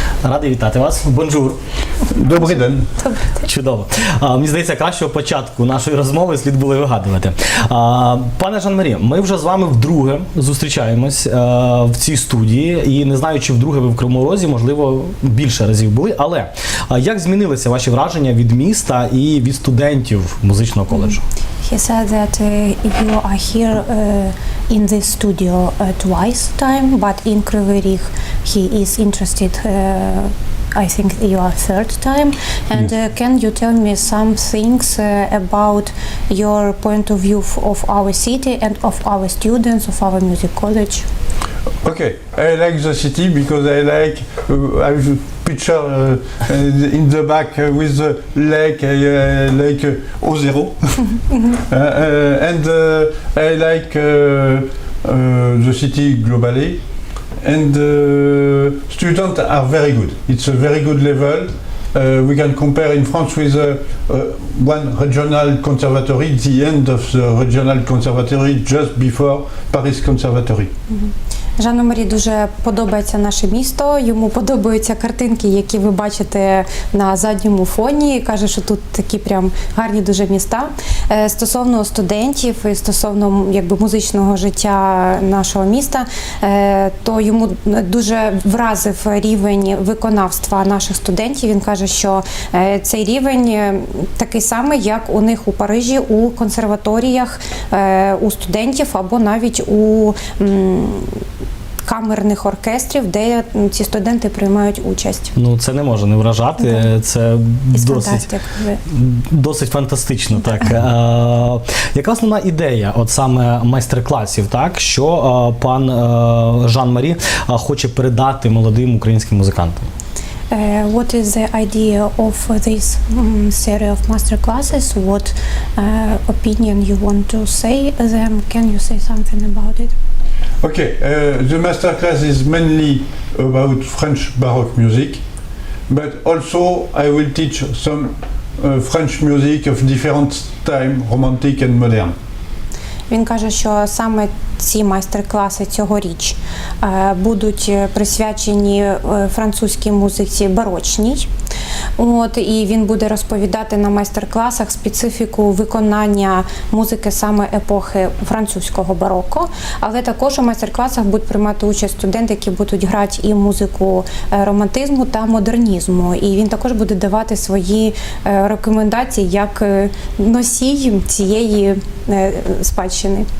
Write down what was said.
Радий вітати вас. Бонжур. Добрий день. Чудово. А, мені здається, кращого початку нашої розмови слід було вигадувати. А, пане Жан-Марі, ми вже з вами вдруге зустрічаємось а, в цій студії. І не знаю, чи вдруге ви в Кривому Розі, можливо, більше разів були. Але а, як змінилися ваші враження від міста і від студентів музичного коледжу? He said that uh, you are here uh, in this studio uh, twice time, but in Kryvyi he is interested. Uh, I think you are third time. And uh, can you tell me some things uh, about your point of view of our city and of our students of our music college? Okay, I like the city because I like uh, I picture uh, in the back uh, with the lake. Uh, like uh, uh, and I like the city globally. And uh, students are very good. It's a very good level. Uh, we can compare in France with uh, one regional conservatory, the end of the regional conservatory just before Paris Conservatory. Жану Марі дуже подобається наше місто. Йому подобаються картинки, які ви бачите на задньому фоні. Каже, що тут такі прям гарні дуже міста. Е, Стосовно студентів і стосовно якби музичного життя нашого міста, е, то йому дуже вразив рівень виконавства наших студентів. Він каже, що е, цей рівень такий самий, як у них у Парижі у консерваторіях у студентів або навіть у камерних оркестрів, де ці студенти приймають участь. Ну, це не може не вражати. Це It's досить. Досить фантастично, так. Е, яка основна ідея, от саме майстер-класів, так, що е, пан е, Жан-Марі е, хоче передати молодим українським музикантам? Uh, what is the idea of this um, series of master classes? What uh, opinion you want to say them? Can you say something about it? Okay, uh, the masterclass is mainly about French Baroque music, but also I will teach some uh, French music of different time, romantic and modern. Він каже, що саме ці майстер-класи цьогоріч е, будуть е, присвячені е, французькій музиці барочній. От і він буде розповідати на майстер-класах специфіку виконання музики саме епохи французького бароко. Але також у майстер-класах будуть приймати участь студенти, які будуть грати і музику е, романтизму та модернізму. І він також буде давати свої е, рекомендації як е, носій цієї спадщини.